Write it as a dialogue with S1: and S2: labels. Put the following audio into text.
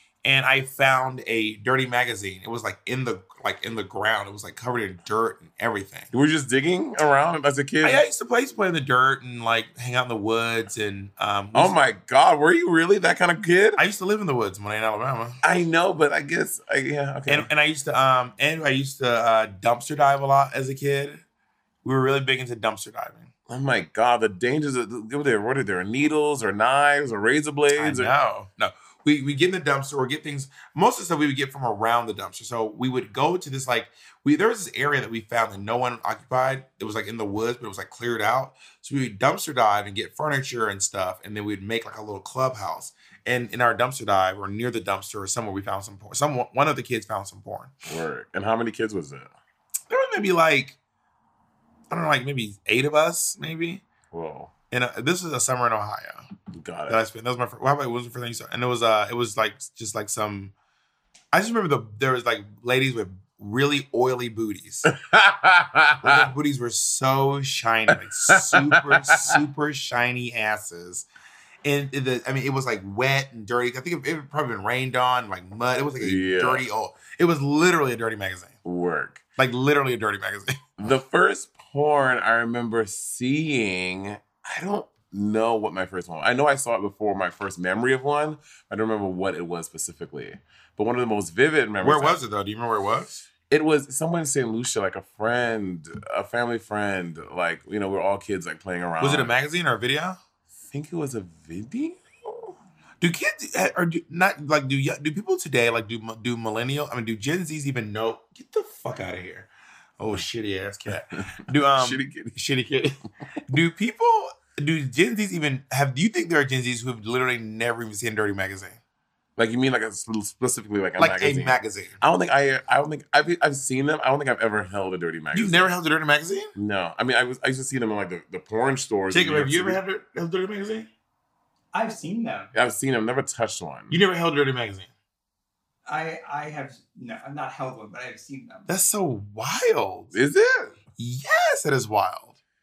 S1: and I found a dirty magazine. It was like in the like in the ground. It was like covered in dirt and everything.
S2: You were just digging around as a kid.
S1: I, I used to play, used to play in the dirt and like hang out in the woods. And um, we
S2: oh
S1: used-
S2: my god, were you really that kind of kid? I,
S1: I used to live in the woods when I in Alabama,
S2: know, but I guess I, yeah. Okay.
S1: and and I used to um and I used to uh, dumpster dive a lot as a kid. We were really big into dumpster diving.
S2: oh my god, the dangers. Of, what, are, what are there? Needles or knives or razor blades?
S1: I
S2: or,
S1: know. No. We we get in the dumpster or get things most of the stuff we would get from around the dumpster. So we would go to this like we there was this area that we found that no one occupied. It was like in the woods, but it was like cleared out. So we would dumpster dive and get furniture and stuff, and then we'd make like a little clubhouse. And in our dumpster dive or near the dumpster or somewhere we found some porn. Some one of the kids found some porn.
S2: Word. And how many kids was it?
S1: There was maybe like I don't know, like maybe eight of us, maybe.
S2: Whoa,
S1: And uh, this was a summer in Ohio.
S2: got it.
S1: that I spent. That was my first. Well, it was the first thing you saw, and it was uh, it was like just like some. I just remember the there was like ladies with really oily booties. Like, their booties were so shiny, like super super shiny asses. And it- the, I mean, it was like wet and dirty. I think it, it had probably been rained on, like mud. It was like a
S2: Yeah.
S1: dirty old. It was literally a dirty magazine,
S2: Work.
S1: like literally a dirty magazine.
S2: The first porn I remember seeing, I don't know what my first one. I know I saw it before my first memory of one. I don't remember what it was specifically. But one of the most vivid memories.
S1: Where was it though? Do you remember where it was?
S2: It was someone in St. Lucia, like a friend, a family friend. Like, you know, we we're all kids like playing around.
S1: Was it a magazine or a video?
S2: I think it was a video.
S1: Do kids or do not like do yo- do people today like do do millennial? I mean, do Gen Z's even know? Get the fuck out of here! Oh shitty ass cat. Do um shitty,
S2: Shitty kitty.
S1: kid. do people do Gen Z's even have? Do you think there are Gen Z's who have literally never even seen Dirty Magazine?
S2: Like you mean like a sp- specifically like a
S1: like
S2: magazine?
S1: a magazine.
S2: I don't think I I don't think I've I've seen them. I don't think I've ever held a dirty magazine.
S1: You've never held a Dirty Magazine?
S2: No. I mean I was I used to see them in like the, the porn stores. in
S1: Jacob,
S2: New
S1: have you
S2: York
S1: ever
S2: City.
S1: had a- held a Dirty
S2: Mm-hmm.
S1: Magazine?
S3: I've seen them.
S2: I've seen them, never touched one.
S1: You never held a Dirty Magazine.
S3: I I have no, I've not held one, but I have seen them.
S1: That's so wild, is it? Yes, it is wild.